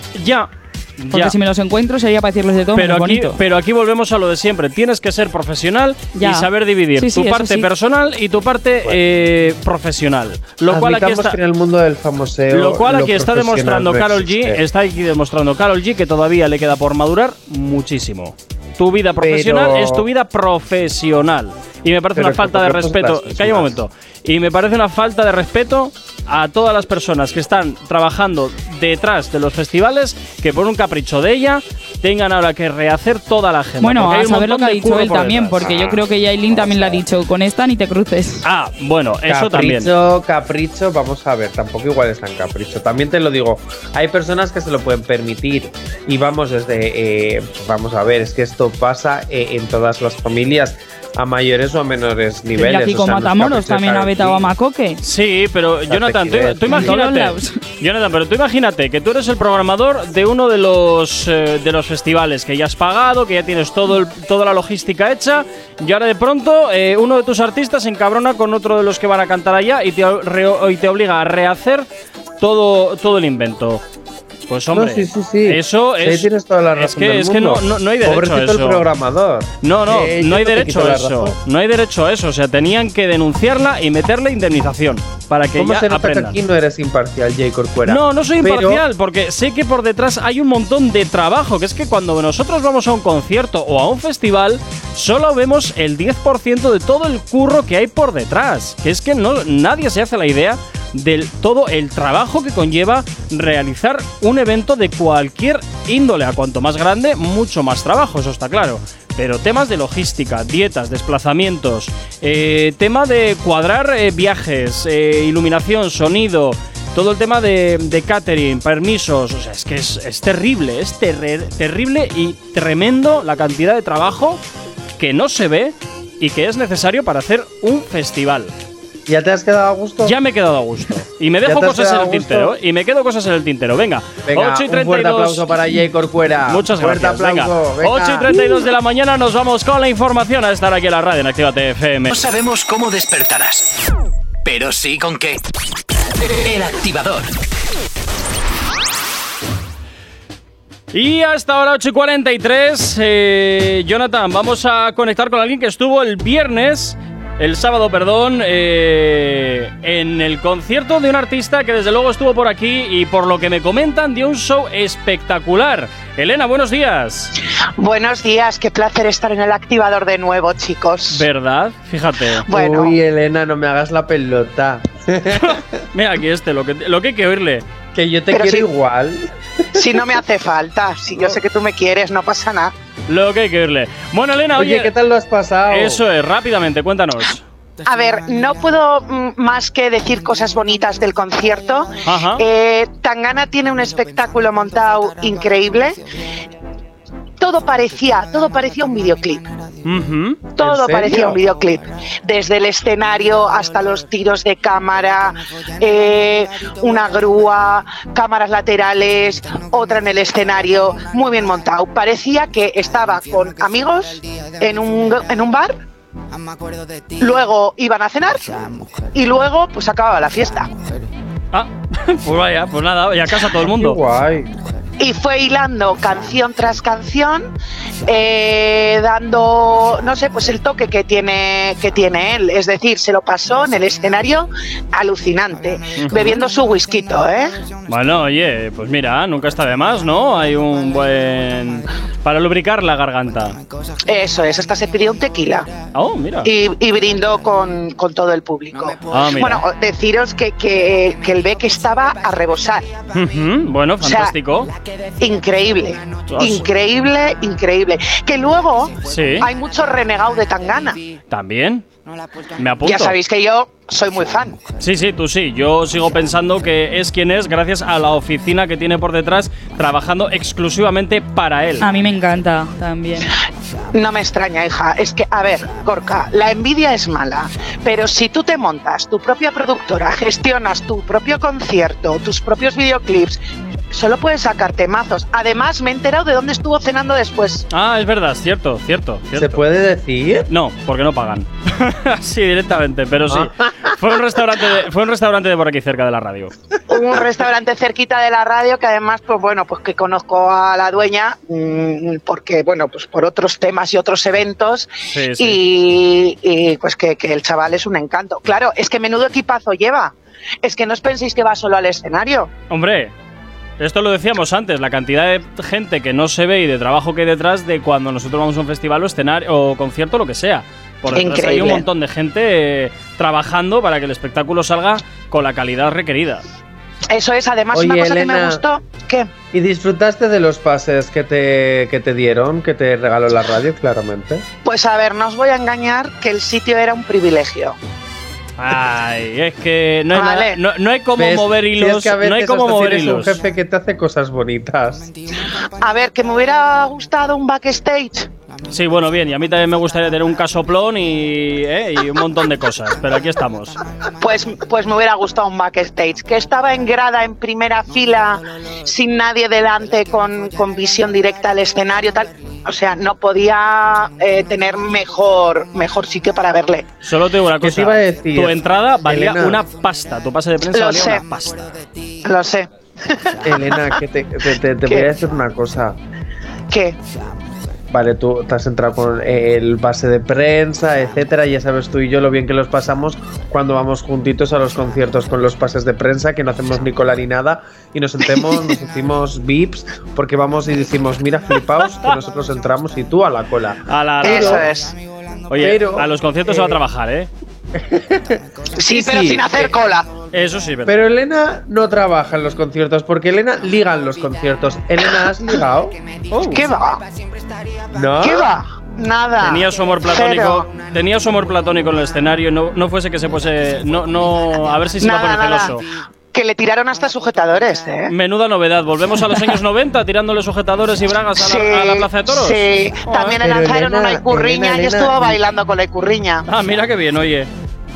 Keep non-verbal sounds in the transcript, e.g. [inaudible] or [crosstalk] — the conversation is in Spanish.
Ya, Porque ya. si me los encuentro sería para decirles de todo pero, menos aquí, bonito. pero aquí volvemos a lo de siempre. Tienes que ser profesional y Ya. saber dividir Sí, tu sí, eso parte sí. personal y tu parte eh, profesional. Lo cual aquí Admitamos está. que en el mundo del famoseo. Lo cual aquí está profesional demostrando no Carol G, existe. está aquí demostrando Carol G que todavía le queda por madurar muchísimo. Tu vida profesional Pero- es tu vida profesional. Y me parece Pero una que falta de por otro respeto. estás en Calla un su momento. Y me parece una falta de respeto a todas las personas que están trabajando detrás de los festivales que por un capricho de ella tengan ahora que rehacer toda la agenda. bueno, porque hay a un saber lo montón que ha de dicho curro él por también, detrás. porque yo creo que Yailin también le ha dicho, con esta ni te cruces. Ah, bueno, eso también. Capricho, capricho, vamos a ver, tampoco igual es tan capricho. También te lo digo, hay personas que se lo pueden permitir y vamos desde, eh, vamos a ver, es que esto pasa eh, en todas las familias, a mayores o a menores Y niveles. aquí o con sea, no es Matamoros capricho, también ha Carol vetado G. a Macoque. Sí, pero Jonathan, tú, tú quiero decir. En todos imagínate. lados. Jonathan, pero tú imagínate que tú eres el programador de uno de los eh, de los festivales que ya has pagado, que ya tienes todo el- toda la logística hecha, y ahora de pronto eh, uno de tus artistas se encabrona con otro de los que van a cantar allá y te, o- reo- y te obliga a rehacer todo, todo el invento. Pues hombre, No, sí, sí, sí. eso Sí, es. tienes toda la razón. es que, del es que no, no- mundo. no hay derecho Pobrecito a eso. el programador. No, no, Eh, yo no hay te derecho quito a la eso. razón. No hay derecho a eso. O sea, tenían que denunciarla y meterle indemnización para que ¿Cómo ya se nota que aprendan. aquí no eres imparcial, J. Corcuera? No, no soy Pero- imparcial, porque sé que por detrás hay un montón de trabajo, que es que cuando nosotros vamos a un concierto o a un festival, solo vemos el 10% de todo el curro que hay por detrás, que es que no, nadie se hace la idea del todo el trabajo que conlleva realizar un evento de cualquier índole. A cuanto más grande, mucho más trabajo, eso está claro. Pero temas de logística, dietas, desplazamientos, eh, tema de cuadrar eh, viajes, eh, iluminación, sonido, todo el tema de, de catering, permisos, o sea, es que es, es terrible, es terre- terrible y tremendo la cantidad de trabajo que no se ve y que es necesario para hacer un festival. ¿Ya te has quedado a gusto? Ya me he quedado a gusto. Y me ¿Ya dejo te has cosas en quedado el a gusto? tintero. Y me quedo cosas en el tintero. Venga, Venga, 8 y un fuerte 32. aplauso para J. Corcuera. Muchas Fuerte gracias. Venga. aplauso, 8 y 32 de la mañana nos vamos con la información a estar aquí en la radio en Actívate FM. No sabemos cómo despertarás, pero sí con qué. El activador. Y hasta ahora 8 y 43, eh, Jonathan, vamos a conectar con alguien que estuvo el viernes, el sábado, perdón, eh, en el concierto de un artista que desde luego estuvo por aquí y por lo que me comentan dio un show espectacular. Elena, buenos días. Buenos días, qué placer estar en el activador de nuevo, chicos. ¿Verdad? Fíjate. bueno, Uy, Elena, no me hagas la pelota. Mira aquí este, lo que, lo que hay que oírle. Que yo te Pero quiero sí. igual. si no me hace falta, si yo sé que tú me quieres, no pasa nada. Lo que hay que oírle. Bueno, Elena, Oye, Ah, oye, ¿qué tal lo has pasado? eso es, rápidamente, cuéntanos. A ver, no puedo mm, más que decir cosas bonitas del concierto. Ajá. Eh, Tangana tiene un espectáculo montado increíble. todo parecía, todo parecía un videoclip. Ujú. Todo serio? parecía un videoclip. Desde el escenario hasta los tiros de cámara, eh, una grúa, cámaras laterales, otra en el escenario, muy bien montado. Parecía que estaba con amigos en un, en un bar, luego iban a cenar y luego pues acababa la fiesta. Ah, [laughs] pues vaya, pues nada, y a casa todo el Qué mundo. guay. y fue hilando canción tras canción, eh, dando, no sé, pues el toque que tiene, que tiene él. Es decir, se lo pasó en el escenario alucinante, bebiendo su whisky, ¿eh? Bueno, oye, pues mira, nunca está de más, ¿no? Hay un buen... Para lubricar la garganta. Eso es, hasta se pidió un tequila Oh, mira. y, y brindó con, con todo el público. Ah, mira. Bueno, deciros que, que, que el Beck estaba a rebosar. Ujú, Bueno, sea, fantástico. Increíble, Ostras. increíble, increíble. Que luego Sí. hay mucho renegado de Tangana. También. Me apunto. Ya sabéis que yo soy muy fan. Sí, sí, tú sí. Yo sigo pensando que es quien es gracias a la oficina que tiene por detrás trabajando exclusivamente para él. A mí me encanta también. No me extraña, hija. Es que, a ver, Gorka, la envidia es mala, pero si tú te montas tu propia productora, gestionas tu propio concierto, tus propios videoclips, solo puedes sacar temazos. Además, me he enterado de dónde estuvo cenando después. Ah, es verdad, cierto, cierto, ¿Se cierto. puede decir? No, porque no pagan. [laughs] sí, directamente, pero sí. Ah. Fue un restaurante de, fue un restaurante de por aquí cerca de la radio. [laughs] Hubo un restaurante cerquita de la radio que además, pues bueno, pues que conozco a la dueña, mm, porque, bueno, pues por otros temas y otros eventos, Sí, sí. Y, y, pues que, que el chaval es un encanto. Claro, es que menudo equipazo lleva. Es que no os penséis que va solo al escenario. Hombre, esto lo decíamos antes, la cantidad de gente que no se ve y de trabajo que hay detrás de cuando nosotros vamos a un festival o escenario o concierto, lo que sea. Por detrás hay un Increíble. montón de gente eh, trabajando para que el espectáculo salga con la calidad requerida. Eso es, además, una Oye, cosa que me Elena. gustó. ¿Qué? ¿Y disfrutaste de los pases que te, que te dieron, que te regaló la radio, claramente? Pues a ver, no os voy a engañar que el sitio era un privilegio. Ay, es que no hay, Vale. nada- no, no hay cómo ¿Ves? mover Si es hilos. que a no hay veces cómo hasta mover tienes hilos. un jefe que te hace cosas bonitas. [laughs] A ver, que me hubiera gustado un backstage. Sí, bueno, bien, y a mí también me gustaría tener un casoplón y, eh, y un montón de cosas, pero aquí estamos. Pues, pues me hubiera gustado un backstage. Que estaba en grada, en primera fila, sin nadie delante, con, con visión directa al escenario, tal. O sea, no podía eh, tener mejor, mejor sitio para verle. Solo te digo una ¿Qué te cosa. iba a decir, tu entrada valía Elena? una pasta, tu pase de prensa Lo valía sé. una pasta. Lo sé. Elena, que te, te- te- te ¿Qué? voy a decir una cosa. ¿Qué? Vale, tú te has entrado con eh, el base de prensa, etcétera. Ya sabes tú y yo lo bien que los pasamos cuando vamos juntitos a los conciertos con los pases de prensa, que no hacemos ni cola ni nada, y nos sentemos, nos hicimos vips, porque vamos y decimos, mira, flipaos, que nosotros entramos y tú a la cola. A la, Eso es. Oye, Pero, a los conciertos se va a eh, trabajar, ¿eh? Sí, Sí, pero sí. sin hacer cola. Eso sí, verdad. Pero Elena no trabaja en los conciertos, porque Elena liga en los conciertos. Elena, ¿has ligado? Oh. ¿Qué va? ¿No? ¿Qué va? Nada. Ah. tenía su amor platónico, Cero. tenía su amor platónico en el escenario, no, no fuese que se puese, no, no, a ver si se iba a Nada, poner nada. celoso. Que le tiraron hasta sujetadores, ¿eh? Menuda novedad, volvemos a los años 90 tirándole sujetadores y bragas a la, a la plaza de toros. Sí, Joder. también le Pero lanzaron Elena, una icurriña Elena, y Elena, estuvo ni- bailando con la icurriña. Ah, mira qué bien, oye.